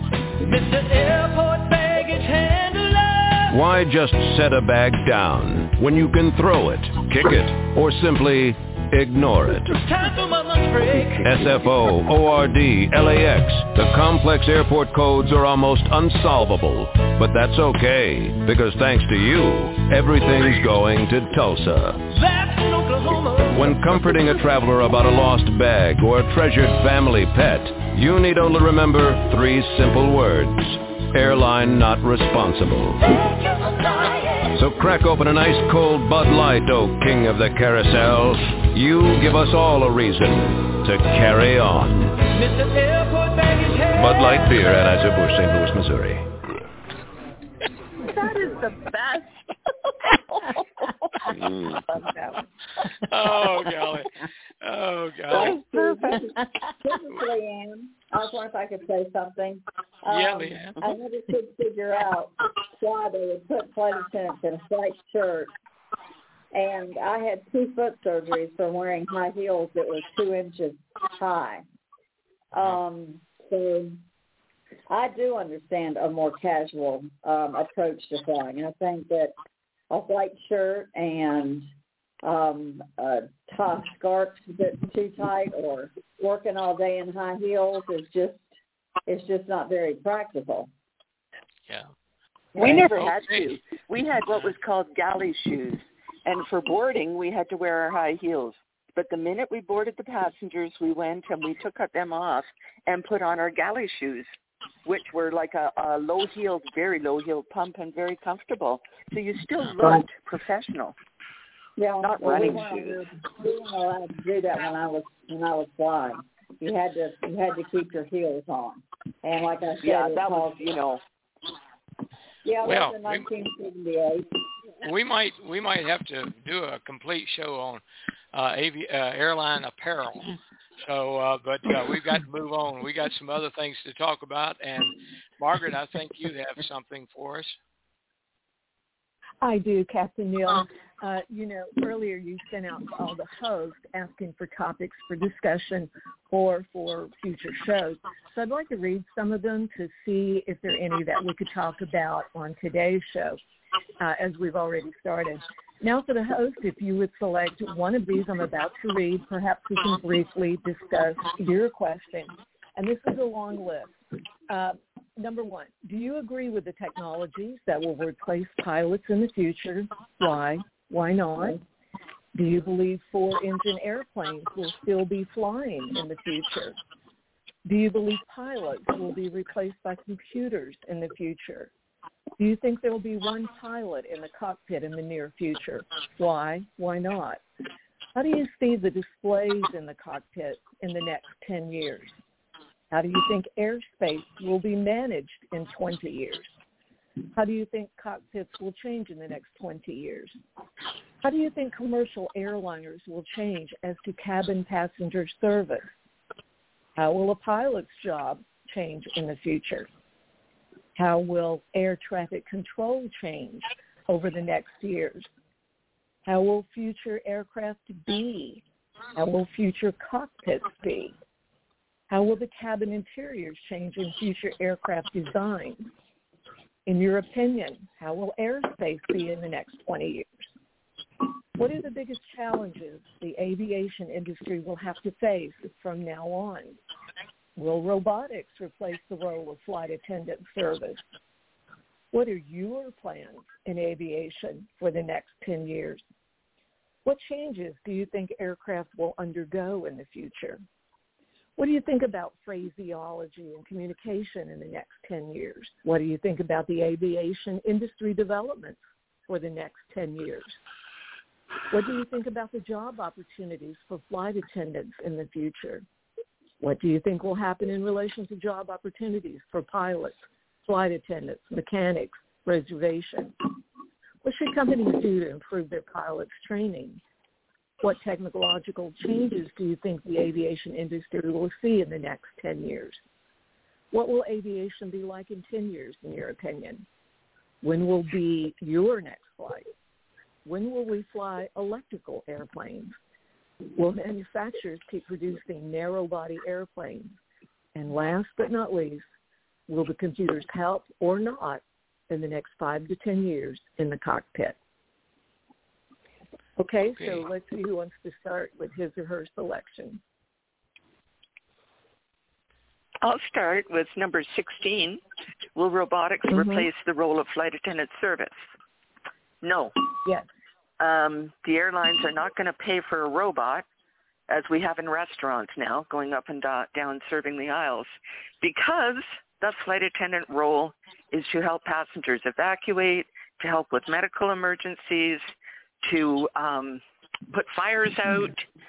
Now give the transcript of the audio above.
Mr. Airport baggage handler. Why just set a bag down when you can throw it, kick it, or simply ignore it? It's time for my lunch break. SFO, ORD, LAX. The complex airport codes are almost unsolvable. But that's okay, because thanks to you, everything's going to Tulsa. That's in Oklahoma. When comforting a traveler about a lost bag or a treasured family pet, you need only remember three simple words. Airline not responsible. So crack open an ice cold Bud Light, oh king of the carousel. You give us all a reason to carry on. Mr. Airport. Bud Light Beer, Anheuser-Busch, St. Louis, Missouri. That is the best. Mm. Love that one. oh golly. Oh God. Perfect. This Leanne. I was wondering if I could say something. Yeah, Um, Leanne. I never could figure out why they would put flight attendants in a white shirt. And I had two foot surgeries from wearing high heels that were two inches high. Um, so I do understand a more casual um, approach to flying. I think that a white shirt and um a tough scarf that's too tight or working all day in high heels is just it's just not very practical. Yeah. We never had to. We had what was called galley shoes. And for boarding, we had to wear our high heels. But the minute we boarded the passengers, we went and we took them off and put on our galley shoes, which were like a, a low-heeled, very low-heeled pump and very comfortable. So you still looked professional. Yeah, Not well, running we weren't, shoes. We weren't allowed to do that when I was when I was flying. You had to you had to keep your heels on. And like I said, Yeah, that was, called, you know, yeah, that Well, was in 1978. we might we might have to do a complete show on uh, AV, uh, airline apparel. So, uh, but uh, we've got to move on. We got some other things to talk about. And Margaret, I think you have something for us. I do, Captain Neil. Uh, you know, earlier you sent out all the hosts asking for topics for discussion or for future shows. So I'd like to read some of them to see if there are any that we could talk about on today's show, uh, as we've already started. Now for the host, if you would select one of these I'm about to read, perhaps we can briefly discuss your question. And this is a long list. Uh, number one, do you agree with the technologies that will replace pilots in the future? Why? Why not? Do you believe four-engine airplanes will still be flying in the future? Do you believe pilots will be replaced by computers in the future? Do you think there will be one pilot in the cockpit in the near future? Why? Why not? How do you see the displays in the cockpit in the next 10 years? How do you think airspace will be managed in 20 years? How do you think cockpits will change in the next 20 years? How do you think commercial airliners will change as to cabin passenger service? How will a pilot's job change in the future? How will air traffic control change over the next years? How will future aircraft be? How will future cockpits be? How will the cabin interiors change in future aircraft designs? In your opinion, how will airspace be in the next 20 years? What are the biggest challenges the aviation industry will have to face from now on? Will robotics replace the role of flight attendant service? What are your plans in aviation for the next 10 years? What changes do you think aircraft will undergo in the future? What do you think about phraseology and communication in the next 10 years? What do you think about the aviation industry developments for the next 10 years? What do you think about the job opportunities for flight attendants in the future? What do you think will happen in relation to job opportunities for pilots, flight attendants, mechanics, reservation? What should companies do to improve their pilots' training? What technological changes do you think the aviation industry will see in the next 10 years? What will aviation be like in 10 years, in your opinion? When will be your next flight? When will we fly electrical airplanes? Will manufacturers keep producing narrow-body airplanes? And last but not least, will the computers help or not in the next five to 10 years in the cockpit? Okay, Okay. so let's see who wants to start with his or her selection. I'll start with number 16. Will robotics Mhm. replace the role of flight attendant service? No. Yes. Um, the airlines are not going to pay for a robot, as we have in restaurants now, going up and down serving the aisles, because the flight attendant role is to help passengers evacuate, to help with medical emergencies, to um, put fires out,